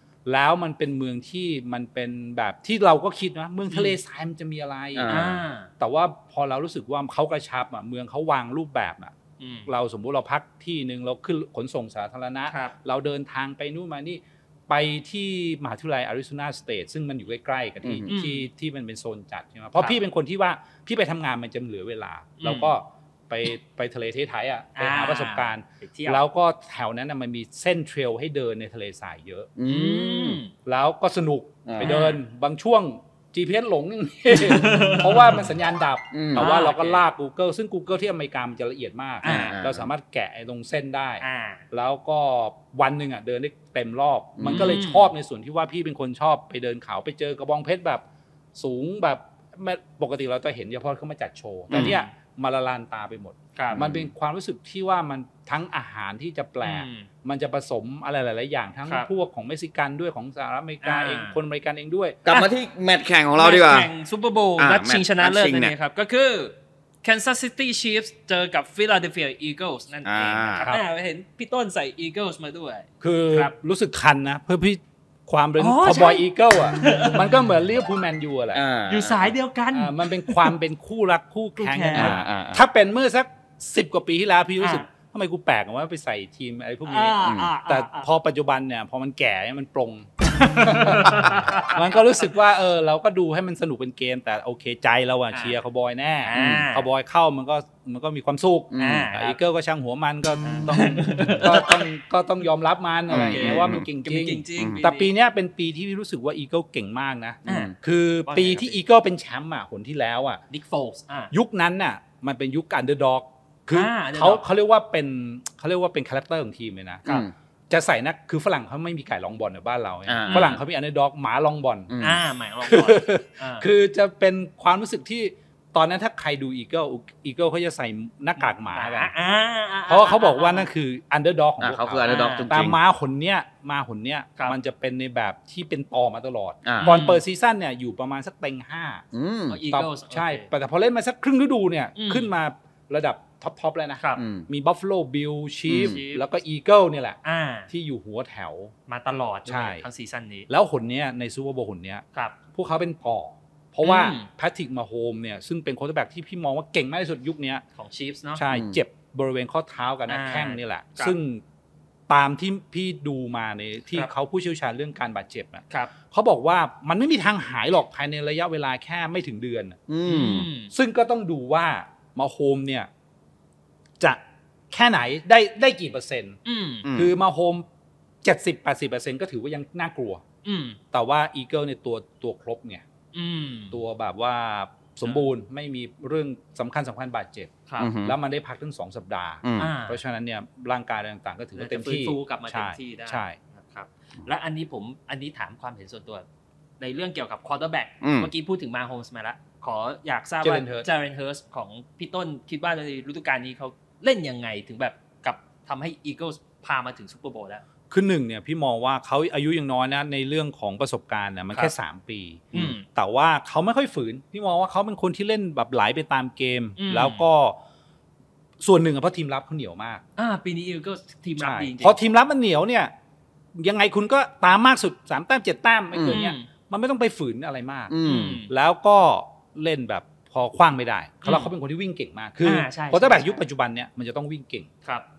แล้วมันเป็นเมืองที่มันเป็นแบบที่เราก็คิดนะเมืองทะเลทรายมันจะมีอะไร อ่า อ่า แต่ว่าพอเรารู้สึกว่าเขากระชับอ่ะเมืองเขาวางรูปแบบอ่ะ อืม เราสมมุติเราพักที่หนึ่งเราขึ้นขนส่งสาธารณะ ครับ เราเดินทางไปนู่นมานี่ไปที่มหาวิทยาลัยอาริโซนาสเตทซึ่งมันอยู่ใกล้ๆกับที่ อืม ที่ที่มันเป็นโซนจัดใช่ไหมเพราะพี่เป็นคนที่ว่าพี่ไปทำงานมันจะเหลือเวลา อืม เราก็ไปไปทะเลเทไทยอ่ะไปหา อ่า ประสบการณ์ ไปเที่ยว แล้วก็แถวนั้นนะมันมีเส้นเทรลให้เดินในทะเลสายเยอะ อื อื ม ม แล้วก็สนุก อ่า ไปเดินบางช่วง GPS หลง เพราะว่ามันสัญญาณดับ อืม แต่ว่าเราก็ อ่าโอเค ลาก Google ซึ่ง Google ที่อเมริกามันจะละเอียดมาก อ่า เราสามารถแกะไอ้ตรงเส้นได้ อ่า แล้วก็วันหนึ่งอ่ะเดินได้เต็มรอบ อืม มันก็เลยชอบในส่วนที่ว่าพี่เป็นคนชอบไปเดินเขาไปเจอกระบองเพชรแบบสูงแบบไม่ปกติเราจะเห็นเฉพาะเขามาจัดโชว์ แต่เนี่ยมาละลานตาไปหมด ครับ มันเป็นความรู้สึกที่ว่ามันทั้งอาหารที่จะแปลก อืม มันจะผสมอะไรหลาย ๆ อย่างทั้ง ครับ พวกของเม็กซิกันด้วยของสหรัฐอเมริกาเอง อ่า คนอเมริกันเองด้วย กลับมาที่แมตช์แข่งของเราดีกว่า แข่งซูเปอร์โบว์ อ่า นัดชิงชนะเลินัศดชิง นั่น เนี่ เอย งครับ ก็คือ Kansas City Chiefs เจอกับ Philadelphia Eagles นั่นเองนะค อ่า รับอ่าเห็นพี่ต้นใส่ Eagles มาด้วย คือ ครับ รู้สึกคันนะ เพื่อพี่ความเป็น อ๋อ คอ ใช่ บอยอีเกิลอ่ะ มันก็เหมือนเรียกพูแมนยูอะแหละ อยู่สายเดียวกัน อ่ามันเป็นความเป็นคู่รักคู่แข่งคู่กันแข่ง มา อ่าอ่า ถ้าเป็นเมื่อสักสิบกว่าปีที่แล้วพี่รู้สึก อ่า ทำไมกูแปลกว่าไปใส่ทีมอะไรพวกนี้ อ่าอ่า แต่ า พอปัจจุบันเนี่ยพอมันแก่เนี่ยมันปรง มันก็รู้สึกว่าเออเราก็ดูให้มันสนุกเป็นเกม แต่โอเคใจเราอะ อ่า เชียร์คาวบอยแน่ อ่า คาวบอยเข้ามันก็มันก็มีความสุข อืม อ่า แต่ ค อี รับ เกิลก็ช่างหัวมันก็ต้อง ก็ต้องก็ต้องยอมรับมันอะไรอย่างเงี้ย โอเค ว่ามันเก่งจริง จริงๆ แต่ปีเนี้ยเป็นปีที่พี่รู้สึกว่าอีเกิลเก่งมากนะ อ่า คือปี ว่าไงครับ ที่อีเกิลเป็นแชมป์อ่ะหนที่แล้วอ่ะ Nick Foles อ่า ยุคนั้นน่ะมันเป็นยุคอันเดอร์ด็อกคืออา เขา underdog เขาเรียกว่าเป็นเขาเรียกว่าเป็นคาแรคเตอร์ของทีมเลยนะ อืม จะใส่นะคือฝรั่งเขาไม่มีไก่ลองบอลในบ้านเราเนี่ย อ่า ฝรั่งเขามีอันเดอร์ด็อกหมาลองบอล อืม อ่าหมายของเรา คือ ก่อนอ่า คือจะเป็นความรู้สึกที่ตอนนั้นถ้าใครดูอีเกิลอีเกิลเขาจะใส่หน้ากากหมากัน อ่อ่ เพราะว่าเขาบอกว่านั่นคืออันเดอร์ด็อกของ อ่า พวก เขา เขา คืออันเดอร์ด็อกจริงๆ แต่ม้าขนเนี้ยมาขนเนี้ย ครับ มันจะเป็นในแบบที่เป็นต่อมาตลอด อ่า ก่อนเปิดซีซั่นเนี่ยอยู่ประมาณสักเต็งห้า อืม ของ Eagles ใช่ โอเค แต่พอเล่นมาสักครึ่งฤดูเนี่ย อืม ขึ้นมาระดับท็อปทอปเลยนะครับ อืม มีบัฟฟาโลบิลชีฟ Chief แล้วก็อีเกิลเนี่ยแหละ อ่า ที่อยู่หัวแถว มาตลอด ใช่ ไหมทั้งซีซั่นนี้ แล้วหนเนี้ยในซูเปอร์โบว์หนเนี้ย ครับ พวกเขาเป็นต่อ เพราะว่า อืม แพทริกมาโฮมเนี่ยซึ่งเป็นโค้ชแบ็กที่พี่มองว่าเก่งมากที่สุดยุคเนี้ย ของ Chiefs เนาะ ใช่ อืม เจ็บบริเวณข้อเท้ากับหน้า อ่า แข้งนี่แหละ ครับ ซึ่ง ตามที่พี่ดูมาในที่ ครับ เขาผู้เชี่ยวชาญเรื่องการบาดเจ็บอะ ครับ เขาบอกว่ามันไม่มีทางหายหรอกภายในระยะเวลาแค่ไม่ถึงเดือนอะ อืม ซึ่งก็ต้องดูว่ามาโฮมเนี่ย จะแค่ไหนได้ได้กี่เปอร์เซ็นต์ อืม อืม คือมาโฮมเจ็ดสิบแปดสิบเปอร์เซ็นก็ถือว่ายังน่ากลัว อืม แต่ว่าอีเกิลในยตัวตัวครบไง อืม ตัวแบบว่าสมบูรณ์ไม่มีเรื่องสำคัญสำคัญบาดเจ็บ ครับ อือฮึ แล้วมันได้พักทั้งสองสัปดาห์ อืม อ่า เพราะฉะนั้นเนี่ยร่างกายอะไรต่างๆ ก็ถือว่าเต็ม ฟื้น ที่ ฟูกลับมาเต็ม ใช่ ที่ได้ ใช่ นะครับ และอันนี้ผมอันนี้ถามความเห็นส่วนตัว ในเรื่องเกี่ยวกับควอเตอร์แบ็ก อืม เมื่อกี้พูดถึงมาโฮมส์มาละขออยากทราบว่า Jalen Hurts จาเรนเฮิร์สของพี่ต้นคิดว่าในฤดูกาลนี้เขาเล่นยังไงถึงแบบกับทำให้อีเกิลส์พามาถึงซูเปอร์โบว์แล้ว คือหนึ่งเนี่ยพี่มองว่าเขาอายุยังน้อยนะในเรื่องของประสบการณ์นะมัน ครับ แค่ 3 ปี อืม แต่ว่าเขาไม่ค่อยฝืน พี่มองว่าเขาเป็นคนที่เล่นแบบไหลไปตามเกม อืม แล้วก็ส่วนหนึ่งอะเพราะทีมรับเขาเหนียวมาก อ่าปีนี้อีเกิลส์ทีมรับ ใช่ ดีจริง เพราะทีมรับมันเหนียวเนี่ย ยังไงคุณก็ตามมากสุดสามแต้มเจ็ดแต้มไม่ อื เกิน ม เนี่ยมันไม่ต้องไปฝืนอะไรมาก อื อื ม ม แล้วก็เล่นแบบพอคว้างไม่ได้เขา อืม เขาเป็นคนที่วิ่งเก่งมากคืออา ใช่ พอตั้งแต่ ใช่ ยุคปัจจุบันเนี่ยมันจะต้องวิ่งเก่ง ครับ